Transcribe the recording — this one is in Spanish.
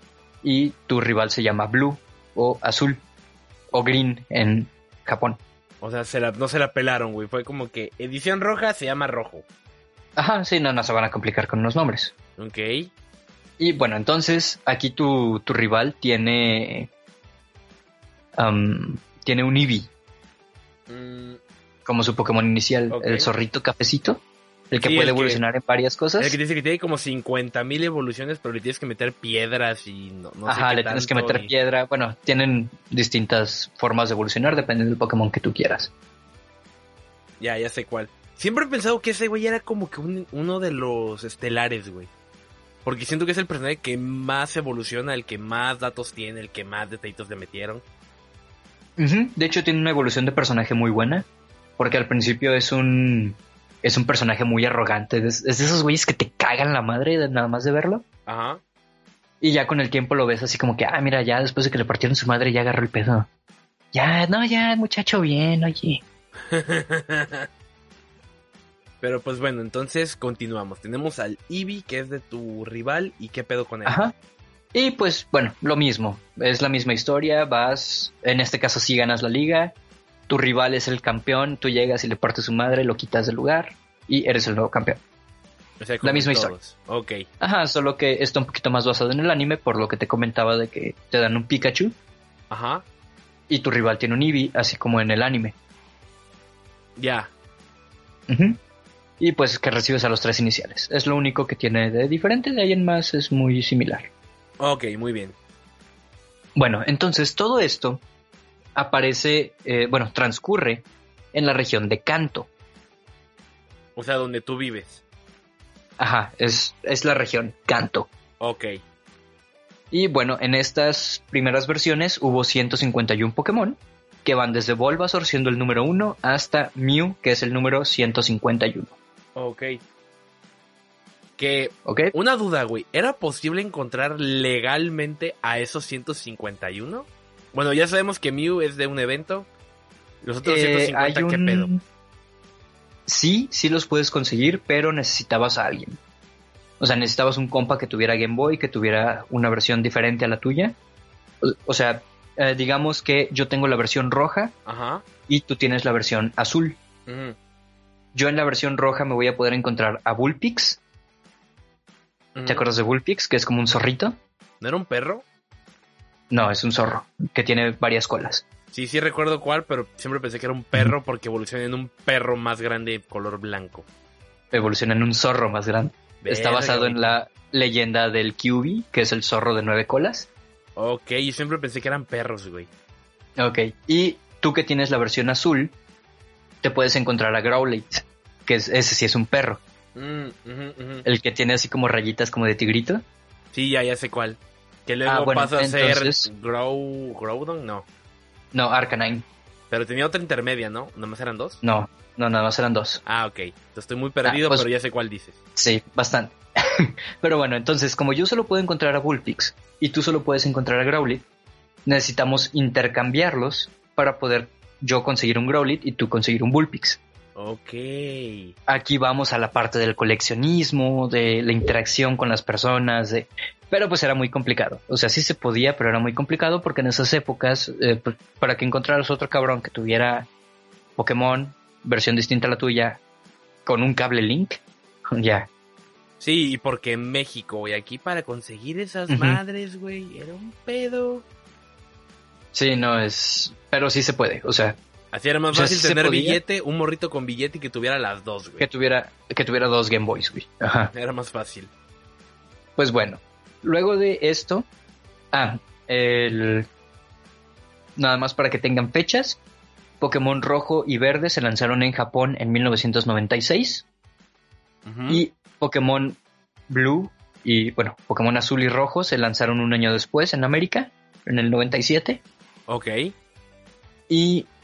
y tu rival se llama Blue o Azul o Green en Japón. O sea, se la- no se la pelaron, güey. Fue como que edición roja se llama rojo. Ajá, sí, no, no se van a complicar con los nombres. Ok. Y bueno, entonces aquí tu, tu rival tiene. tiene un Eevee Mm, como su Pokémon inicial, el zorrito cafecito, el que Sí, puede el que- evolucionar en varias cosas. el que dice que tiene como 50.000 evoluciones, pero le tienes que meter piedras y no, no sé Ajá, qué le tienes que meter y- piedra. Bueno, tienen distintas formas de evolucionar dependiendo del Pokémon que tú quieras. Ya, ya sé cuál. Siempre he pensado que ese güey era como que un- uno de los estelares, güey. Porque siento que es el personaje que más evoluciona, el que más datos tiene, el que más detallitos le metieron. Ujú, De hecho, tiene una evolución de personaje muy buena, porque al principio es un. Es un personaje muy arrogante. Es, es de esos güeyes que te cagan la madre de nada más de verlo. Ajá. Y ya con el tiempo lo ves así como que, ah, mira, ya después de que le partieron su madre, ya agarró el pedo. Ya, no, ya, muchacho, bien, oye. Pero pues bueno, entonces continuamos. Tenemos al Eevee, que es de tu rival, y qué pedo con él. Ajá. Y pues, bueno, lo mismo. Es la misma historia. Vas, en este caso, sí ganas la liga. Tu rival es el campeón. Tú llegas y le partes su madre, lo quitas del lugar y eres el nuevo campeón. O sea, La misma historia. Ok. Ajá, solo que está un poquito más basado en el anime, por lo que te comentaba de que te dan un Pikachu Ajá. y tu rival tiene un Eevee, así como en el anime. Ya. Ujú. Y pues que recibes a los tres iniciales. Es lo único que tiene de diferente, de ahí en más es muy similar. Ok, muy bien. Bueno, entonces todo esto aparece, eh, bueno, transcurre en la región de Kanto. O sea, donde tú vives. Ajá, es, es la región Kanto. Ok. Y bueno, en estas primeras versiones hubo 151 Pokémon, que van desde Bulbasaur siendo el número 1 hasta Mew, que es el número 151. Ok. Que ¿Ok? Una duda, güey. ¿Era posible encontrar legalmente a esos 151? Bueno, ya sabemos que Mew es de un evento. Los otros Eh, 150, hay ¿qué un- pedo? Sí, sí los puedes conseguir, pero necesitabas a alguien. O sea, necesitabas un compa que tuviera Game Boy, que tuviera una versión diferente a la tuya. O, o sea, eh, digamos que yo tengo la versión roja Ajá. y tú tienes la versión azul. Yo en la versión roja me voy a poder encontrar a Bullpix. ¿Te acuerdas de Bullpix? Que es como un zorrito. ¿No era un perro? No, es un zorro que tiene varias colas. Sí, sí recuerdo cuál, pero siempre pensé que era un perro porque evoluciona en un perro más grande color blanco. Evoluciona en un zorro más grande. Está basado en la leyenda del QB, que es el zorro de nueve colas. Ok, y siempre pensé que eran perros, güey. Ok. Y tú que tienes la versión azul, te puedes encontrar a Growlithe, que es, ese sí es un perro. Mm. El que tiene así como rayitas como de tigrito. Sí, ya, ya sé cuál. Que luego Ah, bueno, pasa a ser Grow... Groudon, no. No, Arcanine. Pero tenía otra intermedia, ¿no? ¿Nomás eran dos? No, no, nada más eran dos. Ah, ok. Entonces estoy muy perdido, Ah, pues- pero ya sé cuál dices. Sí, bastante. Pero bueno, entonces, como yo solo puedo encontrar a Bullpix y tú solo puedes encontrar a Growlithe, necesitamos intercambiarlos para poder yo conseguir un Growlithe y tú conseguir un Bullpix. Ok. Aquí vamos a la parte del coleccionismo, de la interacción con las personas, de... pero pues era muy complicado. O sea, sí se podía, pero era muy complicado porque en esas épocas, eh, pues, para que encontraras otro cabrón que tuviera Pokémon, versión distinta a la tuya, con un cable link, ya, Sí, y porque en México, güey, aquí para conseguir esas madres, güey, era un pedo. Sí, no es. Pero sí se puede. O sea, Así era más O sea, fácil tener billete, un morrito con billete y que tuviera las dos, que güey. tuviera, que tuviera dos Game Boys, güey. Ajá. Era más fácil. Pues bueno. Luego de esto. Ah, el. Nada más para que tengan fechas. Pokémon rojo y verde se lanzaron en Japón en 1996. Ujú. Y Pokémon blue y, bueno, Pokémon azul y rojo se lanzaron un año después en América, en el 97. Ok. Y